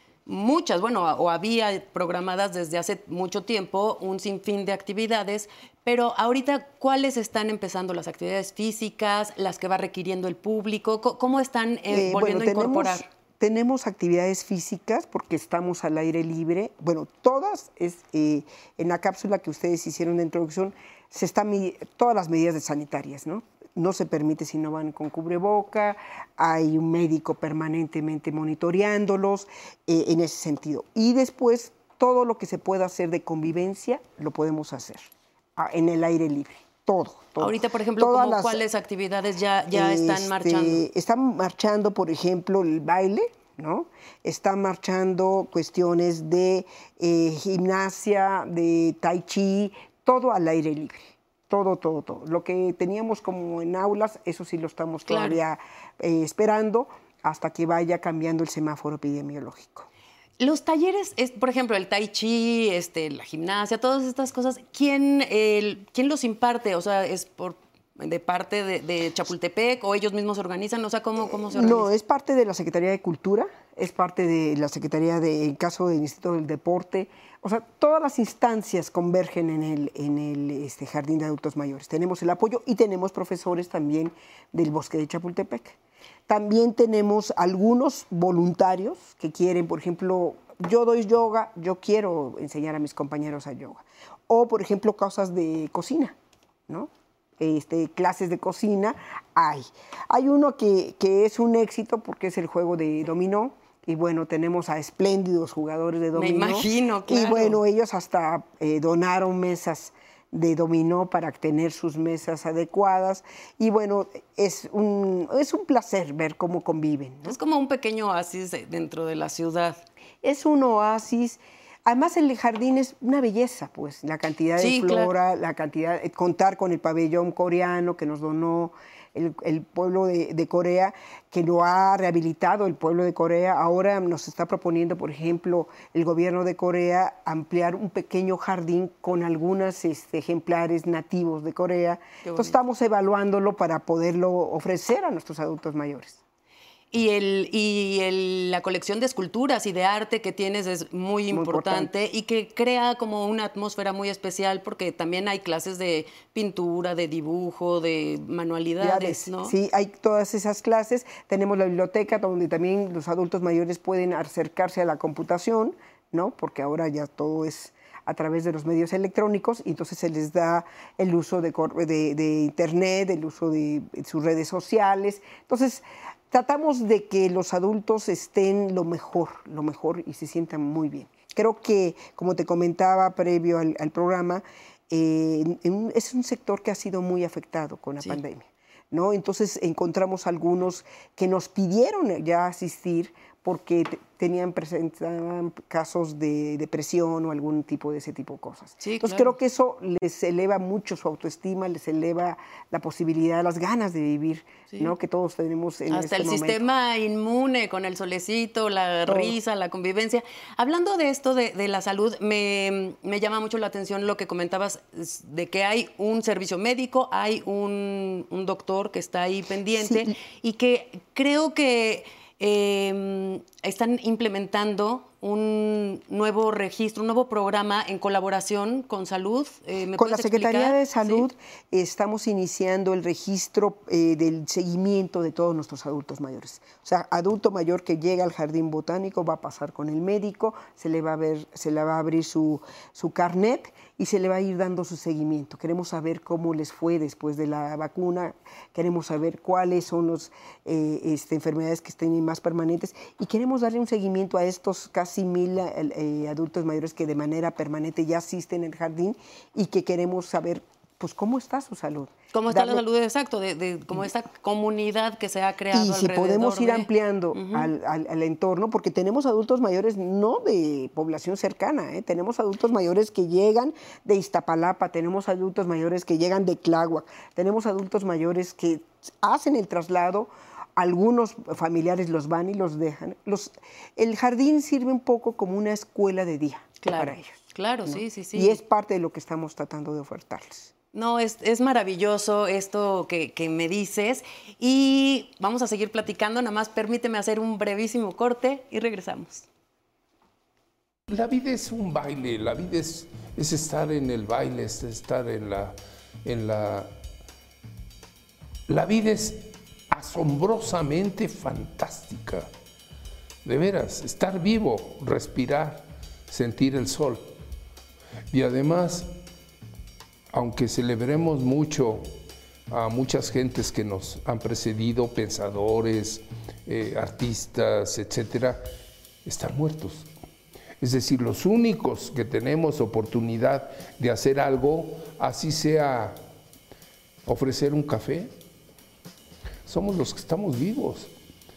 muchas, bueno, o había programadas desde hace mucho tiempo un sinfín de actividades, pero ahorita, ¿cuáles están empezando las actividades físicas, las que va requiriendo el público? ¿Cómo están eh, eh, volviendo a incorporar? Tenemos, actividades físicas porque estamos al aire libre. Bueno, todas, es, eh, en la cápsula que ustedes hicieron de introducción, se están todas las medidas sanitarias, ¿no? No se permite si no van con cubreboca, hay un médico permanentemente monitoreándolos eh, en ese sentido. Y después todo lo que se pueda hacer de convivencia lo podemos hacer en el aire libre. Todo, Ahorita, por ejemplo, ¿cuáles actividades ya, ya están este, marchando? Están marchando, por ejemplo, el baile, ¿no? Están marchando cuestiones de eh, gimnasia, de tai chi, todo al aire libre todo, todo, todo. Lo que teníamos como en aulas, eso sí lo estamos todavía eh, esperando hasta que vaya cambiando el semáforo epidemiológico. Los talleres, es, por ejemplo, el tai chi, este, la gimnasia, todas estas cosas, ¿quién, ¿quién los imparte? O sea, ¿es por de parte de, Chapultepec o ellos mismos organizan? O sea, ¿cómo, cómo se organiza? No, es parte de la Secretaría de Cultura, es parte de la Secretaría de, en caso del Instituto del Deporte, o sea, todas las instancias convergen en el, en el este, Jardín de Adultos Mayores. Tenemos el apoyo y tenemos profesores también del Bosque de Chapultepec. También tenemos algunos voluntarios que quieren, por ejemplo, yo doy yoga, yo quiero enseñar a mis compañeros a yoga. O, por ejemplo, cosas de cocina, ¿no? Este, clases de cocina, hay. Hay uno que, que es un éxito porque es el juego de dominó, y bueno, tenemos a espléndidos jugadores de dominó. Me imagino, claro. Y bueno, ellos hasta eh, donaron mesas de dominó para tener sus mesas adecuadas. Y bueno, es un, es un placer ver cómo conviven. Es como un pequeño oasis dentro de la ciudad. Es un oasis. Además, el jardín es una belleza, pues, la cantidad de flora, la cantidad, contar con el pabellón coreano que nos donó el, pueblo de, Corea, que lo ha rehabilitado el pueblo de Corea. Ahora nos está proponiendo, por ejemplo, el gobierno de Corea ampliar un pequeño jardín con algunos este, ejemplares nativos de Corea. Entonces estamos evaluándolo para poderlo ofrecer a nuestros adultos mayores. Y, el, y la colección de esculturas y de arte que tienes es muy, importante, y que crea como una atmósfera muy especial porque también hay clases de pintura, de dibujo, de manualidades, ¿no? Sí, hay todas esas clases. Tenemos la biblioteca donde también los adultos mayores pueden acercarse a la computación, ¿no? Porque ahora ya todo es a través de los medios electrónicos y entonces se les da el uso de, de, de Internet, el uso de sus redes sociales. Entonces, tratamos de que los adultos estén lo mejor, lo mejor y se sientan muy bien. Creo que, como te comentaba previo al, programa, eh, es un sector que ha sido muy afectado con la pandemia. ¿no? Entonces encontramos algunos que nos pidieron ya asistir porque tenían presentaban casos de depresión o algún tipo de ese tipo de cosas. Entonces creo que eso les eleva mucho su autoestima, les eleva la posibilidad, las ganas de vivir, ¿no? Que todos tenemos en Hasta este el sistema inmune con el solecito, la risa, la convivencia. Hablando de esto de, la salud, me, llama mucho la atención lo que comentabas de que hay un servicio médico, hay un, doctor que está ahí pendiente y que creo que Em, están implementando un nuevo registro, un nuevo programa en colaboración con Salud. Eh, con la Secretaría de Salud estamos iniciando el registro eh, del seguimiento de todos nuestros adultos mayores. O sea, adulto mayor que llega al jardín botánico va a pasar con el médico, se le va a, ver, se le va a abrir su, su carnet y se le va a ir dando su seguimiento. Queremos saber cómo les fue después de la vacuna, queremos saber cuáles son las eh, este, enfermedades que estén más permanentes y queremos darle un seguimiento a estos casi mil eh, adultos mayores que de manera permanente ya asisten en el jardín y que queremos saber pues cómo está su salud. ¿Cómo está la salud exacto de, de, como esta comunidad que se ha creado? Y si podemos ir ampliando al, entorno, porque tenemos adultos mayores no de población cercana, ¿eh? tenemos adultos mayores que llegan de Iztapalapa, tenemos adultos mayores que llegan de Tláhuac, tenemos adultos mayores que hacen el traslado algunos familiares los van y los dejan. Los, el jardín sirve un poco como una escuela de día para ellos. Claro, sí, sí, sí. Y es parte de lo que estamos tratando de ofertarles. No, es, maravilloso esto que, me dices y vamos a seguir platicando, nada más permíteme hacer un brevísimo corte y regresamos. La vida es un baile, la vida es, es estar en el baile, es estar en la, en la... La vida es asombrosamente fantástica, de veras, estar vivo, respirar, sentir el sol. Y además aunque celebremos mucho a muchas gentes que nos han precedido, pensadores, eh, artistas, etcétera, están muertos. Es decir, los únicos que tenemos oportunidad de hacer algo, así sea ofrecer un café, somos los que estamos vivos.